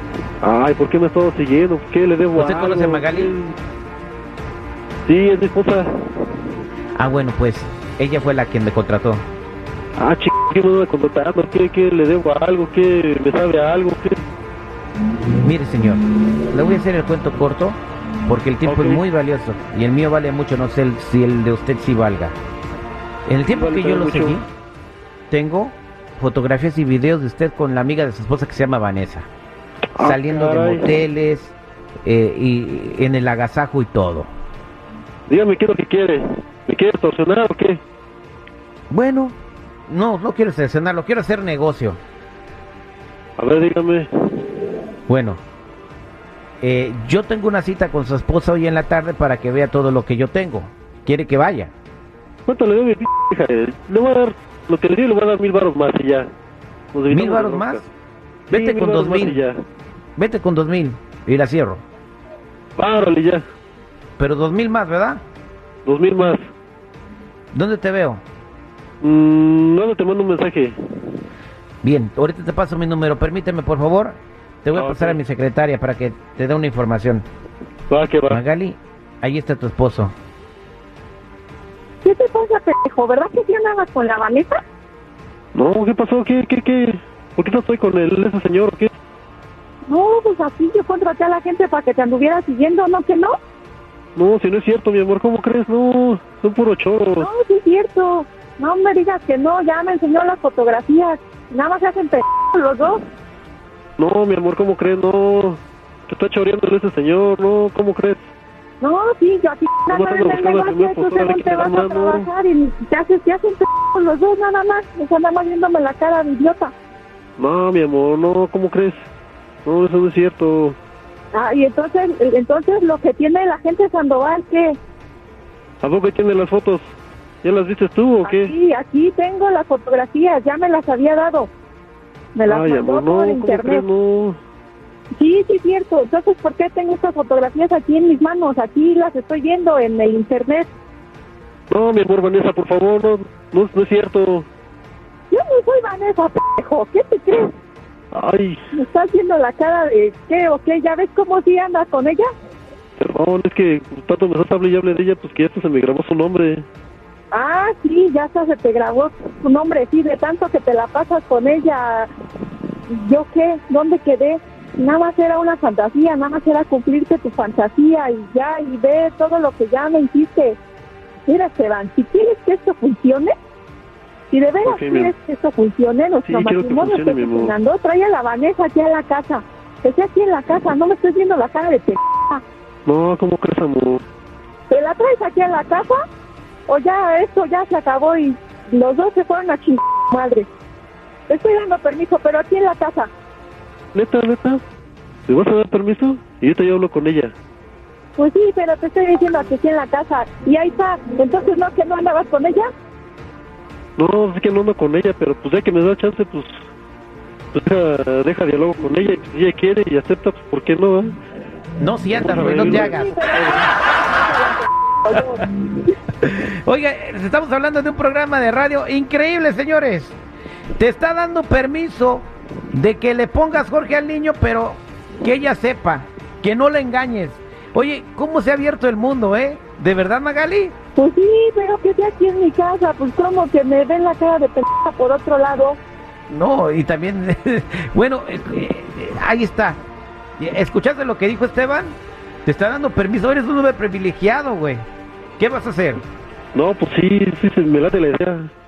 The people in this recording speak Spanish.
Ay, ¿por qué me ha estado siguiendo? ¿Qué le debo ¿Usted a conoce a algo? Magali? Sí, es mi esposa. Ah, bueno, pues ella fue la quien me contrató. Ah, chico, ¿qué me anda contratando? ¿Qué, ¿Qué le debo a algo? ¿Qué me sabe a algo? ¿Qué? Mire, señor, le voy a hacer el cuento corto porque el tiempo Ok. es muy valioso y el mío vale mucho, no sé el- si el de usted sí valga. En el tiempo Vale que yo lo mucho. seguí, tengo fotografías y videos de usted con la amiga de su esposa que se llama Vanessa, Ah, saliendo de caray. moteles eh, y en el agasajo y todo. Dígame, ¿qué es lo que quiere? ¿Me quiere extorsionar o qué? Bueno, no, no quiero lo quiero hacer negocio. A ver, dígame. Bueno, eh, yo tengo una cita con su esposa hoy en la tarde para que vea todo lo que yo tengo. ¿Quiere que vaya? ¿Cuánto le debo a mi p hija? Eh, Le voy a dar, lo que le di le voy a dar mil baros más y ya. Nos evitamos ¿Mil varos la más? bronca. Sí, Vete con mil dos varos más y mil. ya. Vete con dos mil y la cierro. Párale ya. Pero dos mil más, ¿verdad? Dos mil más. ¿Dónde te veo? Mm, no, no te mando un mensaje. Bien, ahorita te paso mi número. Permíteme, por favor. Te voy a Ah, pasar ok. a mi secretaria para que te dé una información. Va, que va. Magali, ahí está tu esposo. ¿Qué te pasa, pendejo? ¿Verdad que sí andabas con la Vanessa? No, ¿qué pasó? ¿Qué, qué, qué? ¿Por qué no estoy con el, ese señor? ¿Qué? No, pues así yo contraté a la gente para que te anduviera siguiendo, ¿no que no? No, si no es cierto, mi amor, ¿cómo crees? No, son puro No, choro. sí es cierto. No me digas que no, ya me enseñó las fotografías. Nada más se hacen p los dos. No, mi amor, ¿cómo crees? No, te está choreando ese señor, no, ¿cómo crees? No, sí, yo aquí No, nada no, más en el no, no, negocio, no, tú según te no, vas no, a no. trabajar y ni- te haces, te hacen p los dos nada más. O sea, nada más viéndome la cara de idiota. No, mi amor, no, ¿cómo crees? No, eso no es cierto. Ah, y entonces, entonces lo que tiene la gente Sandoval, ¿qué? ¿A poco ahí tiene las fotos? ¿Ya las viste tú o qué? Aquí, aquí tengo las fotografías, ya me las había dado. Me las Ay, mandó amor, no, por ¿cómo internet. crees? No. Sí, sí, cierto. Entonces, ¿por qué tengo estas fotografías aquí en mis manos? Aquí las estoy viendo en el internet. No, mi amor, Vanessa, por favor, no, no, no es cierto. Yo no soy Vanessa, pendejo. ¿Qué te crees? Ay, Me está haciendo la cara de qué o qué. ¿Ya ves cómo sí andas con ella? perdón, es que tanto me estás hablando y hablé de ella, pues que esto se me grabó su nombre. Ah, sí, ya hasta se te grabó tu nombre. Sí, de tanto que te la pasas con ella. ¿Yo qué? ¿Dónde quedé? Nada más era una fantasía, nada más era cumplirte tu fantasía y ya, y ve todo lo que ya me hiciste. Mira, Esteban, si quieres que esto funcione, si de veras Ok, mi quieres que esto funcione, nuestro Sí, quiero que matrimonio funcione, esté mi amor. funcionando, trae a la Vanessa aquí a la casa. Que sea aquí en la casa, no me estés viendo la cara de pendeja. No, ¿cómo crees, amor? ¿Te la traes aquí a la casa? ¿O ya esto ya se acabó y los dos se fueron a chingar madre? Te estoy dando permiso, pero aquí en la casa. Neta, neta, ¿me vas a dar permiso? Y ahorita yo hablo con ella. Pues sí, pero te estoy diciendo que aquí en la casa. Y ahí está. Entonces, ¿no que no andabas con ella? No, es que no ando con ella, pero pues ya que me da chance, pues, pues deja, deja diálogo con ella. y Si ella quiere y acepta, pues ¿por qué no? eh? No, si andas, Rubén, no te hagas. Sí, pero- Oiga, eh, estamos hablando de un programa de radio increíble, señores. Te está dando permiso de que le pongas Jorge al niño, pero que ella sepa, que no la engañes. Oye, ¿cómo se ha abierto el mundo, eh? ¿De verdad, Magali? Pues sí, pero que sea aquí en mi casa. Pues como que me ven la cara de pendeja por otro lado. No, y también, bueno, eh, eh, ahí está. ¿Escuchaste lo que dijo Esteban? Te está dando permiso, eres un hombre privilegiado, güey. ¿Qué vas a hacer? No, pues sí, sí, se me late la idea.